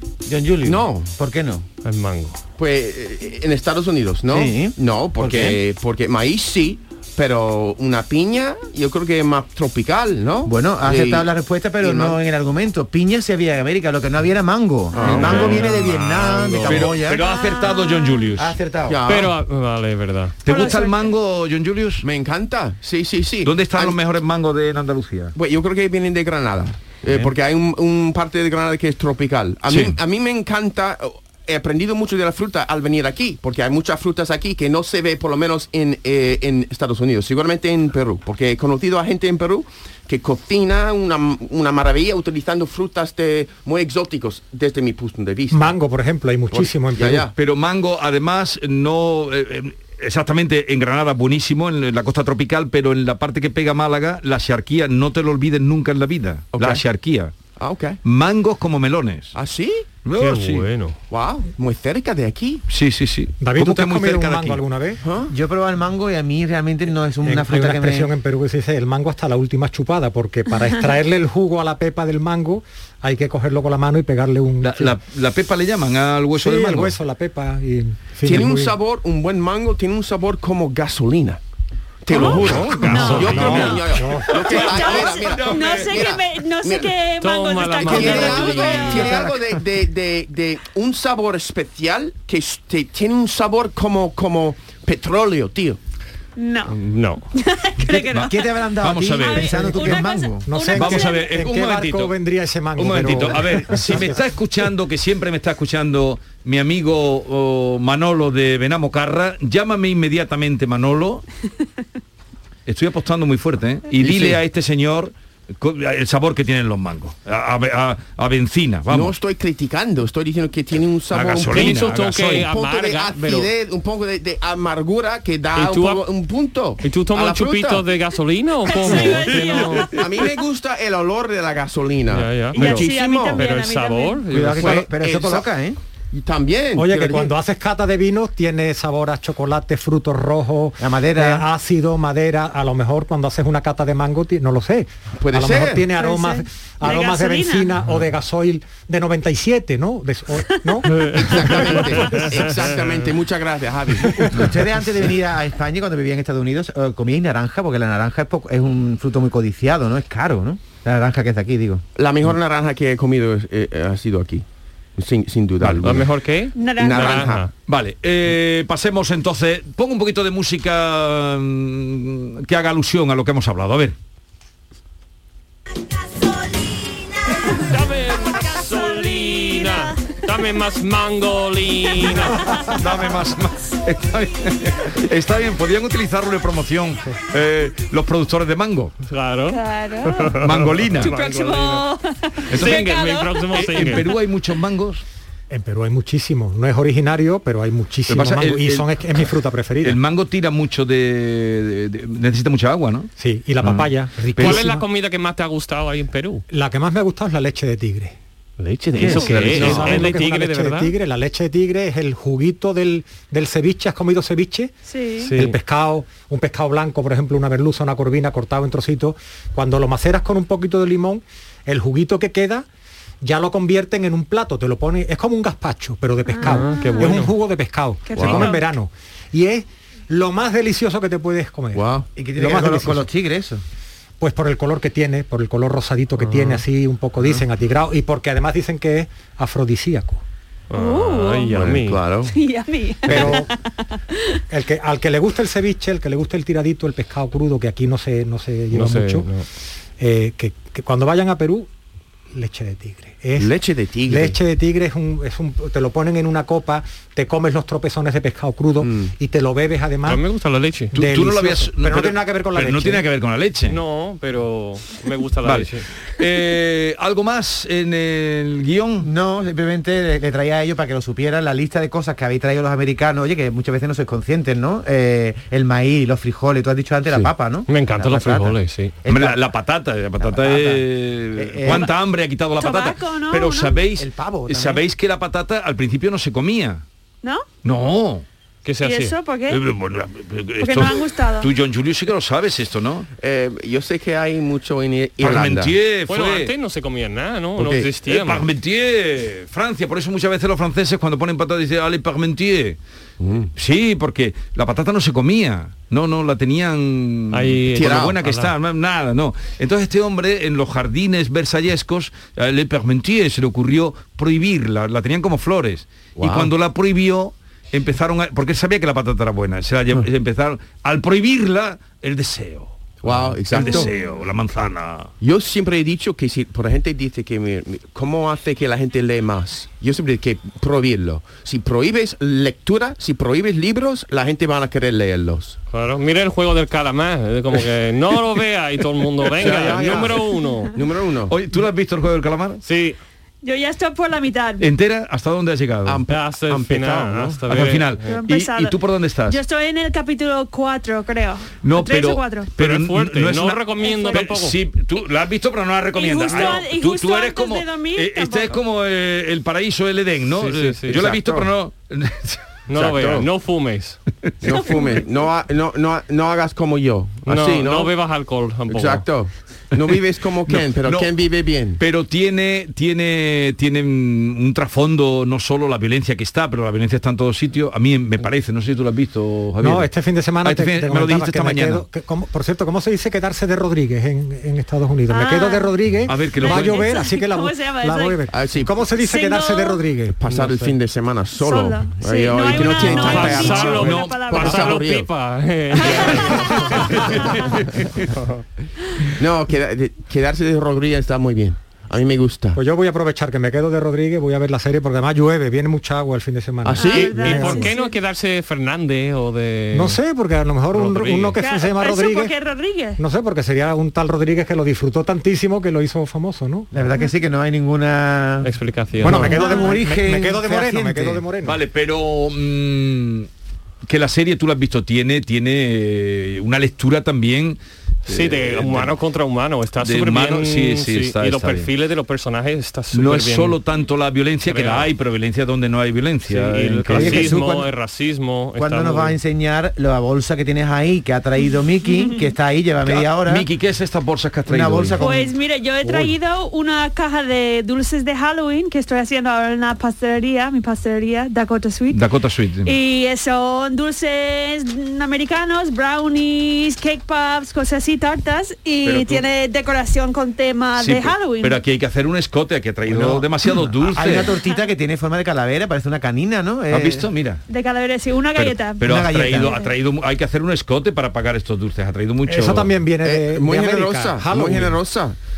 John Julio. No. ¿Por qué no? el mango. Pues eh, en Estados Unidos, ¿no? Sí. No, ¿Por porque, porque maíz sí, pero una piña yo creo que es más tropical, ¿no? Bueno, ha Y- aceptado la respuesta, pero y no man- en el argumento. Piña se había en América, lo que no había era mango. Ah, el mango ok. viene de Vietnam, de Pero, Camboya. pero ha acertado John Julius. ha acertado. Ya. Pero, ah, vale, es verdad. ¿Te gusta el mango, John Julius? Me encanta, sí, sí, sí. ¿Dónde están An- los mejores mangos de Andalucía? Bueno, yo creo que vienen de Granada, eh, porque hay un, un parte de Granada que es tropical. A, Sí. mí, a mí me encanta, oh, he aprendido mucho de la fruta al venir aquí, porque hay muchas frutas aquí que no se ve por lo menos en, eh, en Estados Unidos, seguramente en Perú, porque he conocido a gente en Perú que cocina una, una maravilla utilizando frutas de, muy exóticos desde mi punto de vista. Mango, por ejemplo, hay muchísimo en Ya, Perú. ya. Pero mango, además, no... eh, eh, Exactamente, en Granada buenísimo, en en la costa tropical, pero en la parte que pega Málaga, la charquía, no te lo olvides nunca en la vida. Ok. La charquía. Ah, ok. Mangos como melones. ¿Ah, sí? No, Qué sí. bueno. Wow, muy cerca de aquí. Sí, sí, sí. David, ¿Cómo ¿tú te que has muy comido un cerca de mango aquí? alguna vez? ¿Ah? Yo he probado el mango y a mí realmente no es una En- hay fruta una que me... expresión en Perú que se dice el mango hasta la última chupada, porque para extraerle el jugo a la pepa del mango hay que cogerlo con la mano y pegarle un... La, la- la pepa le llaman al Sí, hueso del el mango. hueso, la pepa. y- en fin, Tiene es un muy- sabor, un buen mango, tiene un sabor como gasolina. Te lo juro. No, Yo creo que- no, yo- yo- yo creo que- ah, mira, mira. Estamos- No sé mira, qué me- no sé mira. qué mango Toma te está la mano. Tiene Mira, comiendo tú, algo, mira. tiene pero- algo de, de- de- de un sabor especial que es- te- tiene un sabor como, como petróleo, tío. No, No. creo que no. ¿Qué te habrán dado Vamos ti a ver. pensando tú que es Una cosa- mango? No sé, una en Vamos qué- a ver, ¿en un qué momentito. barco vendría ese mango? Un momentito, Pero- a ver, si me está escuchando, que siempre me está escuchando mi amigo oh, Manolo de Benamocarra, llámame inmediatamente Manolo. Estoy apostando muy fuerte, ¿eh? Y Sí, dile sí. a este señor co- el sabor que tienen los mangos. A, a- a- a bencina, No vamos. estoy criticando, estoy diciendo que tiene un sabor gasolina, un punto, a gasolina. un punto de Amarga, pero- acidez, un poco de, de amargura que ¿Y da un, tú ha- poco- un punto. ¿Y tú a tomas la un chupito fruta. de gasolina o cómo? Sí, Es que sí. no- A mí me gusta el olor de la gasolina. Ya, ya. Y así a mí Muchísimo. también. Pero el a mí también. sabor... yo Cuidado que qué Fue colo- pero eso el coloca, ¿eh? Y también. Oye, que quiero cuando decir. haces cata de vinos tiene sabor a chocolate, frutos rojos, La madera. eh, ácido, madera. A lo mejor cuando haces una cata de mango, ti- no lo sé. Puede a lo ser. mejor tiene Puede aromas, ser. aromas De de, gasolina. benzina o de gasoil de 97, ¿no? De- o- ¿no? Exactamente, exactamente. Muchas gracias, Javi. Ah. Ustedes antes de venir a España, cuando vivían en Estados Unidos, eh, comíais naranja, porque la naranja es, poco- es un fruto muy codiciado, ¿no? Es caro, ¿no? La naranja que es de aquí, digo. La mejor naranja que he comido es- eh, ha sido aquí. Sin, sin duda. ¿Lo alguna. mejor qué? Naranja. Naranja. Vale, eh, pasemos entonces. Pongo un poquito de música mm, que haga alusión a lo que hemos hablado. A ver. Dame más gasolina, dame más mangolina. Dame más, más. Está bien. Está bien, podían utilizarlo de promoción eh, los productores de mango. Claro. Claro. Mangolina. Tu próximo. Single, mi Pecado. próximo En single. Perú hay muchos mangos. En Perú hay muchísimo. No es originario, pero hay muchísimo Lo que pasa, mango. el- y el- son, es, es mi fruta preferida. El mango tira mucho de, de- de- necesita mucha agua, ¿no? Mm. sí, y la papaya. ¿Cuál es riquísima. la comida que más te ha gustado ahí en Perú? La que más me ha gustado es la leche de tigre. Leche de ¿Qué eso es? que ¿La leche es, de ¿No es tigre? sabes lo de que es una tigre de leche de verdad. tigre? La leche de tigre es el juguito del, del ceviche. ¿Has comido ceviche? Sí. Sí. El pescado, un pescado blanco, por ejemplo, una merluza, una corvina cortado en trocitos, cuando lo maceras con un poquito de limón, el juguito que queda ya lo convierten en un plato, te lo ponen, es como un gazpacho, pero de pescado. qué bueno. Es un jugo de pescado, Qué se rico. come en verano. Y es lo más delicioso que te puedes comer. Guau. ¿Y Lo que tiene que más ver con, los- delicioso. con los tigres eso? Pues por el color que tiene, por el color rosadito que Ah. tiene, así un poco dicen, atigrado, y porque además dicen que es afrodisíaco. Uh. Ay, a Bueno, mí. Claro. Y a mí. Pero el que, al que le gusta el ceviche, el que le gusta el tiradito, el pescado crudo, que aquí no se, no se lleva No sé, mucho, no. eh, que, que cuando vayan a Perú, leche de tigre. Es- Leche de tigre. Leche de tigre es un, es un- te lo ponen en una copa, te comes los tropezones de pescado crudo y te lo bebes A además. mí me gusta la leche. Tú- Delicioso. Pero no tiene nada que ver con la pero Mm. No leche, tiene ¿eh? que ver con la leche. No, pero me gusta la Vale. leche. Eh, ¿Algo más en el guión? No, simplemente le, le traía a ellos para que lo supieran la lista de cosas que habéis traído los americanos. Oye, que muchas veces no sois conscientes, ¿no? Eh, el maíz, los frijoles, tú has dicho antes la papa, ¿no? Me encantan La los patata. frijoles, sí. El Hombre, la, pa- la patata, la patata, patata. es- Eh, eh, ¿Cuánta hambre ha quitado la Tabaco, patata? ¿no? Pero ¿no? sabéis, El pavo también. sabéis que la patata al principio no se comía. ¿No? No. que se ¿Y hacía. eso por qué? Eh, bueno, no han gustado. Tú, John Julio, sí que lo sabes esto, ¿no? Eh, yo sé que hay mucho en I- Irlanda. Parmentier fue... Bueno, antes no se comía nada, ¿no? ¿Por No qué? existía. Eh, man. Parmentier, Francia, por eso muchas veces los franceses cuando ponen patata dicen, ale Parmentier. Mm. Sí, porque la patata no se comía, no, no, la tenían Ahí, con lo tirado, buena que ala. está, no, nada, no. Entonces este hombre en los jardines versallescos, eh, le Parmentier se le ocurrió prohibirla, la tenían como flores. Y Guau. cuando la prohibió, empezaron, a, porque él sabía que la patata era buena, se la lle- empezaron, al prohibirla, el deseo, Wow, el exacto. deseo, la manzana. Yo siempre he dicho que si por la gente dice que mi- mi- cómo hace que la gente lee más, yo siempre digo que prohibirlo. Si prohíbes lectura, si prohíbes libros, la gente van a querer leerlos. Claro, mira el juego del calamar, eh, como que no lo vea y todo el mundo venga, Ya, ya. número uno. Número uno. Oye, ¿tú lo has visto el juego del calamar? Sí, Yo ya estoy por la mitad. ¿Entera? ¿Hasta dónde has llegado? Am- hasta el Han petado, final, ¿no? hasta, Eh. hasta ver- el final. Yo he ¿Y- empezado. ¿Y, tú por dónde estás? Yo estoy en el capítulo 4, creo. no, Tres pero, o cuatro. Pero es n- fuerte, no, es una- recomiendo Pero tampoco. sí, tú la has visto, pero no la recomiendas. Y Ah, justo no. al- y tú, justo tú eres antes como, de dormir, eh, este es tampoco. como eh, el paraíso, el Edén, ¿no? Sí, sí, Eh, sí, Yo la he visto, pero exacto. no. No lo Exacto. veas, no fumes. No fumes, no, ha- no, no, no hagas como yo. No, Así, ¿no? no bebas alcohol tampoco. Exacto. No vives como Ken, pero no. Ken vive bien. Pero tiene, tiene, tiene mm, un trasfondo, no solo la violencia que está, pero la violencia está en todos sitios. A mí me parece, no sé si tú lo has visto, Javier. No, este fin de semana Ah, este te- fin- te me lo comentaba dijiste que esta me mañana. quedo- que como- por cierto, ¿cómo se dice quedarse de Rodríguez en, en Estados Unidos? Ah. me quedo de Rodríguez. A ver, que lo va a cuente. llover, así que la, ¿Cómo bu- se llama? la Eso- voy a ver. Ah, sí. ¿Cómo se dice Single- quedarse de Rodríguez? Pasar el fin de semana solo. Solo, sí. Ay, No ay, hay que no una- tiene no hay tanta dicho gracia. Pasarlo, una no, palabra. pasarlo Saborío. pipa. No, queda- de- quedarse de Rodríguez está muy bien. A mí me gusta. Pues yo voy a aprovechar que me quedo de Rodríguez, voy a ver la serie porque además llueve, viene mucha agua el fin de semana. ¿Ah, sí? Ah, ¿Y verdad, por sí, qué sí. no quedarse de Fernández o de...? No sé, porque a lo mejor un- Rodríguez. uno que se llama Claro, eso Rodríguez. porque es Rodríguez. No sé, porque sería un tal Rodríguez que lo disfrutó tantísimo que lo hizo famoso, ¿no? La verdad que sí, que no hay ninguna... Explicación. Bueno, No. me quedo de No, Moreno, origen me quedo de Moreno, me fehaciente. quedo de Moreno. Vale, pero mm, que la serie, tú la has visto, tiene, tiene eh, una lectura también. Sí, de eh, humano contra humano, está de súper humano- bien. sí, sí, está- y los está bien. perfiles de los personajes está súper No es bien. solo tanto la violencia, que la creado. hay, pero violencia donde no hay Sí, violencia. y el En que- Oye, Jesús, racismo, ¿cuándo- el racismo. ¿Cuándo está nos muy vas a bien. enseñar la bolsa que tienes ahí, que ha traído Miki, que está ahí, lleva media hora? Miki, ¿qué es estas bolsas que has Una traído? bolsa hoy? con- Pues mire, yo he traído una caja de dulces de Halloween que estoy haciendo ahora en la pastelería, mi pastelería Dakota Sweet. Dakota Sweet. y son dulces mm, americanos, brownies, cake pops, cosas así, tartas Pero y tú- tiene decoración con tema Sí, de pe- Eh, Halloween. Pero aquí hay que hacer un escote, aquí ha traído No. demasiado dulce. Ah, Ah, Hay una tortita que tiene forma de calavera, parece una canina, ¿no? Eh, ¿Has visto? Mira. de calaveras, sí, una Pero- galleta. Pero, Una ha galleta. traído, ha traído, hay que hacer un escote para pagar estos dulces. Ha traído mucho. Eso también viene de, Eh, muy de América, generosa, muy Halloween. generosa.